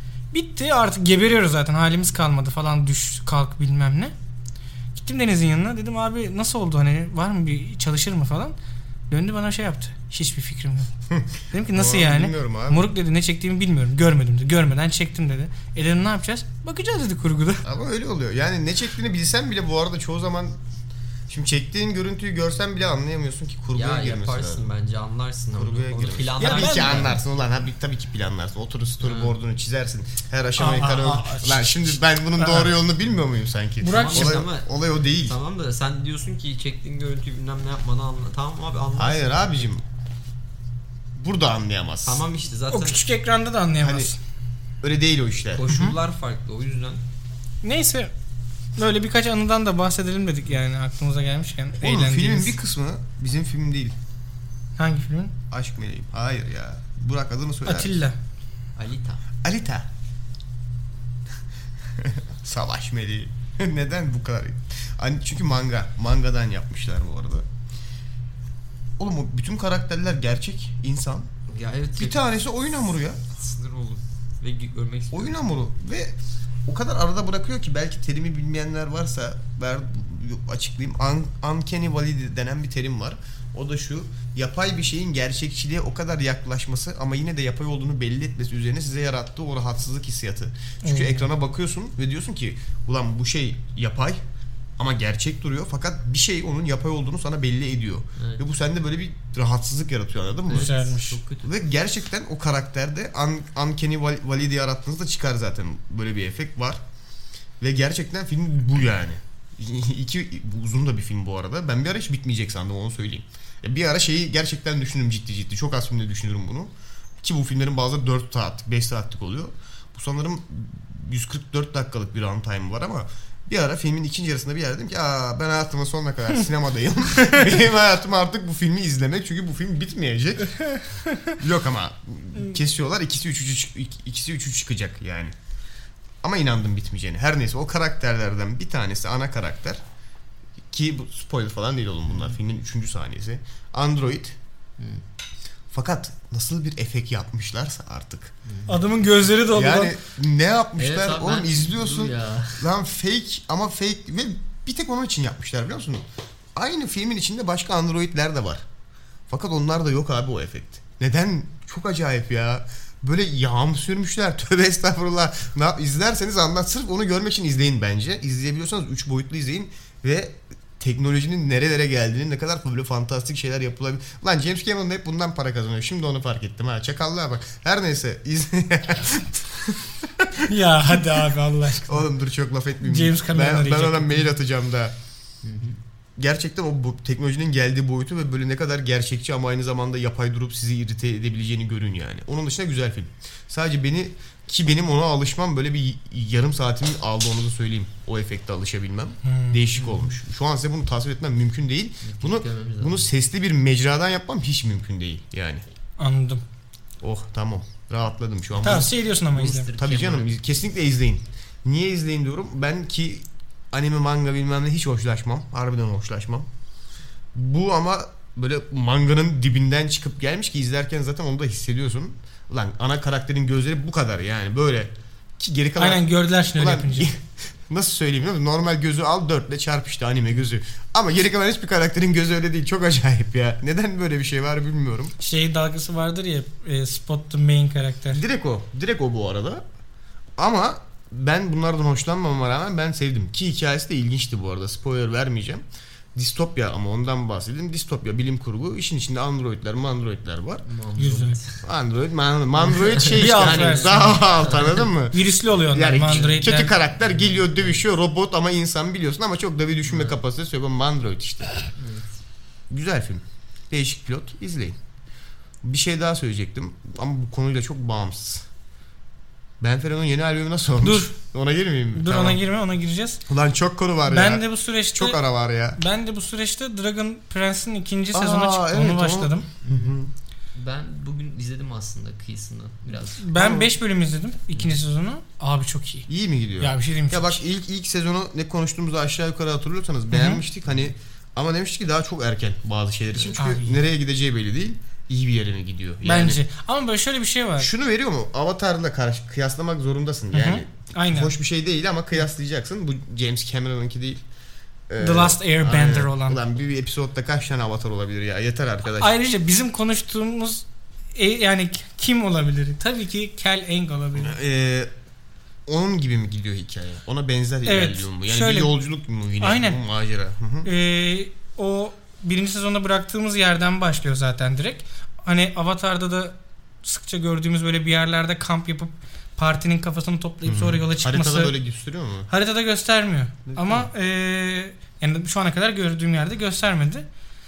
Bitti artık geberiyoruz zaten halimiz kalmadı falan düş kalk bilmem ne. Gittim Deniz'in yanına dedim abi nasıl oldu hani var mı bir çalışır mı falan. Döndü bana şey yaptı. Hiçbir fikrim yok. dedim ki nasıl Doğru, yani? Bilmiyorum abi. Moruk dedi ne çektiğimi bilmiyorum. Görmedim dedi. Görmeden çektim dedi. E dedim ne yapacağız? Bakacağız dedi kurguda. Ama öyle oluyor. Yani ne çektiğini bilsen bile bu arada çoğu zaman şimdi çektiğin görüntüyü görsen bile anlayamıyorsun ki kurguya Ya girmesi lazım. yaparsın bence anlarsın. ama. Kurguya Onu girmiş. Ya planlarsın bir ki yani. anlarsın ulan ha, bir- tabii ki planlarsın. Oturur storyboard'unu çizersin. Her aşamayı Aa, karar. aa, aa, Lan şimdi ben bunun aa. doğru yolunu bilmiyor muyum sanki? Burak olay, şimdi- olay o değil. Tamam da sen diyorsun ki çektiğin görüntüyü bilmem ne yapmadan anla. Tamam abi anla. Hayır abicim. Burada anlayamazsın. Tamam işte zaten O şey- küçük ekranda da anlayamazsın. Öyle değil o işler. koşullar farklı o yüzden. Hani- Neyse böyle birkaç anıdan da bahsedelim dedik yani aklımıza gelmişken. Oğlum filmin eğlendiğimiz. bir kısmı bizim film değil. Hangi filmin? Aşk meleğim. Hayır ya. Burak adını söyle. Atilla. Alita. Alita. Savaş meleği. Neden bu kadar? Hani çünkü manga. Mangadan yapmışlar bu arada. Oğlum o bütün karakterler gerçek insan. Ya evet. Bir tanesi oyun hamuru ya. Sınır olur. Ve gö- görmek istiyorum. Oyun hamuru ve o kadar arada bırakıyor ki belki terimi bilmeyenler varsa ver açıklayayım. Un, uncanny valley denen bir terim var. O da şu yapay bir şeyin gerçekçiliğe o kadar yaklaşması ama yine de yapay olduğunu belli etmesi üzerine size yarattığı o rahatsızlık hissiyatı. Çünkü Hmm. ekrana bakıyorsun ve diyorsun ki ulan bu şey yapay ama gerçek duruyor fakat bir şey onun yapay olduğunu sana belli ediyor. Evet. Ve bu sende böyle bir rahatsızlık yaratıyor anladın mı? Güzelmiş. Çok kötü. Ve gerçekten o karakterde un, Uncanny Val- Valley diye arattığınızda çıkar zaten. Böyle bir efekt var. Ve gerçekten film bu yani. İki, bu uzun da bir film bu arada. Ben bir ara hiç bitmeyecek sandım onu söyleyeyim. Ya Bir ara şeyi gerçekten düşündüm ciddi ciddi. Çok az filmde düşünürüm bunu. Ki bu filmlerin bazıları 4 saat, 5 saatlik oluyor. Bu sanırım 144 dakikalık bir runtime var ama bir ara filmin ikinci yarısında bir yerde dedim ki Aa, ben hayatımın sonuna kadar sinemadayım. Benim hayatım artık bu filmi izlemek çünkü bu film bitmeyecek. Yok ama kesiyorlar ikisi üç üçü ik- ikisi üçü çıkacak yani. Ama inandım bitmeyeceğine. Her neyse o karakterlerden bir tanesi ana karakter ki bu spoiler falan değil oğlum bunlar filmin üçüncü saniyesi. Android. Hmm. Fakat nasıl bir efekt yapmışlarsa artık. Adamın gözleri doldu. Yani lan. ne Evet yapmışlar abi, oğlum ben- izliyorsun. Dur ya. Lan fake ama fake ve bir tek onun için yapmışlar biliyor musun? Aynı filmin içinde başka androidler de var. Fakat onlar da yok abi o efekt. Neden? Çok acayip ya. Böyle yağım sürmüşler. Tövbe estağfurullah. Ne yap- izlerseniz anlat. Sırf onu görmek için izleyin bence. İzleyebiliyorsanız 3 boyutlu izleyin ve teknolojinin nerelere geldiğini ne kadar böyle fantastik şeyler yapılabilir. Lan James Cameron da hep bundan para kazanıyor. Şimdi onu fark ettim ha. Çakallığa bak. Her neyse. izle- ya hadi abi Allah aşkına. Oğlum dur çok laf etmeyeyim. James Cameron ben, ben arayacak. ona mail atacağım da. Gerçekten o bu, teknolojinin geldiği boyutu ve böyle ne kadar gerçekçi ama aynı zamanda yapay durup sizi irite edebileceğini görün yani. Onun dışında güzel film. Sadece beni ki benim ona alışmam böyle bir yarım saatimi aldı onu da söyleyeyim. O efekte alışabilmem. Değişik olmuş. Şu an size bunu tasvir etmem mümkün değil. Bunu Beklememiz lazım. bunu sesli bir mecradan yapmam hiç mümkün değil yani. Anladım. Oh tamam. Rahatladım şu an. Bunu Tavsiye ediyorsun ama izle. Mr. Tabii Cameron. canım iz- kesinlikle izleyin. Niye izleyin diyorum. Ben ki anime manga bilmem ne hiç hoşlaşmam. Harbiden hoşlaşmam. Bu ama böyle manganın dibinden çıkıp gelmiş ki izlerken zaten onu da hissediyorsun. Ulan ana karakterin gözleri bu kadar yani böyle. Ki geri kalan... Aynen gördüler şimdi öyle Ulan, yapınca. nasıl söyleyeyim biliyor musun? Normal gözü al dörtle çarpıştı anime gözü. Ama geri kalan hiçbir karakterin gözü öyle değil. Çok acayip ya. Neden böyle bir şey var bilmiyorum. Şey dalgası vardır ya e, spot the main karakter. Direkt o. Direkt o bu arada. Ama ben bunlardan hoşlanmama rağmen ben sevdim. Ki hikayesi de ilginçti bu arada. Spoiler vermeyeceğim. Distopya ama ondan bahsedeyim. Distopya bilim kurgu. işin içinde androidler, mandroidler var. Yüzde. Android, man, mandroid şey Bir işte alt hani versiyon. daha alt anladın mı? Virüslü oluyor onlar. Yani Mandrake'ler. kötü karakter geliyor dövüşüyor robot ama insan biliyorsun ama çok da bir düşünme kapasitesi yok. Bu Mandroid işte. Güzel film. Değişik pilot. izleyin. Bir şey daha söyleyecektim ama bu konuyla çok bağımsız. Ben Ferhan'ın yeni albümü nasıl olmuş? Dur. Ona girmeyeyim mi? Dur Tamam. ona girme ona gireceğiz. Ulan çok konu var ya. Ben de bu süreçte Çok ara var ya. ben de bu süreçte Dragon Prince'in ikinci Aa, sezonu çıktı. evet, onu onu- başladım. Ben bugün izledim aslında kıyısını biraz. Ben 5 bölüm izledim ikinci sezonu. Abi çok iyi. İyi mi gidiyor? Ya bir şey diyeyim. Ya çok bak iyi. ilk ilk sezonu ne konuştuğumuzu aşağı yukarı hatırlıyorsanız beğenmiştik hani ama demiştik ki daha çok erken bazı şeyler için çünkü Abi. nereye gideceği belli değil. İyi bir yere mi gidiyor? Yani bence. Ama böyle şöyle bir şey var. Şunu veriyor mu? Avatar'la karşı kıyaslamak zorundasın. Yani Aynen. hoş bir şey değil ama kıyaslayacaksın. Bu James Cameron'ınki değil. Ee, The Last Airbender aynen. olan. Ulan bir, bir episodda kaç tane avatar olabilir ya? Yeter arkadaş. Ayrıca bizim konuştuğumuz e, yani kim olabilir? Tabii ki Kel Eng olabilir. Ee, onun gibi mi gidiyor hikaye? Ona benzer Evet, ilerliyor mu? Yani şöyle- bir yolculuk mu yine? Aynen. Bu macera. Hı hı. Ee, o birinci sezonda bıraktığımız yerden başlıyor zaten direkt. Hani Avatar'da da sıkça gördüğümüz böyle bir yerlerde kamp yapıp partinin kafasını toplayıp sonra yola çıkması. Haritada böyle gösteriyor mu? Haritada göstermiyor. Evet, Ama e, yani şu ana kadar gördüğüm yerde göstermedi.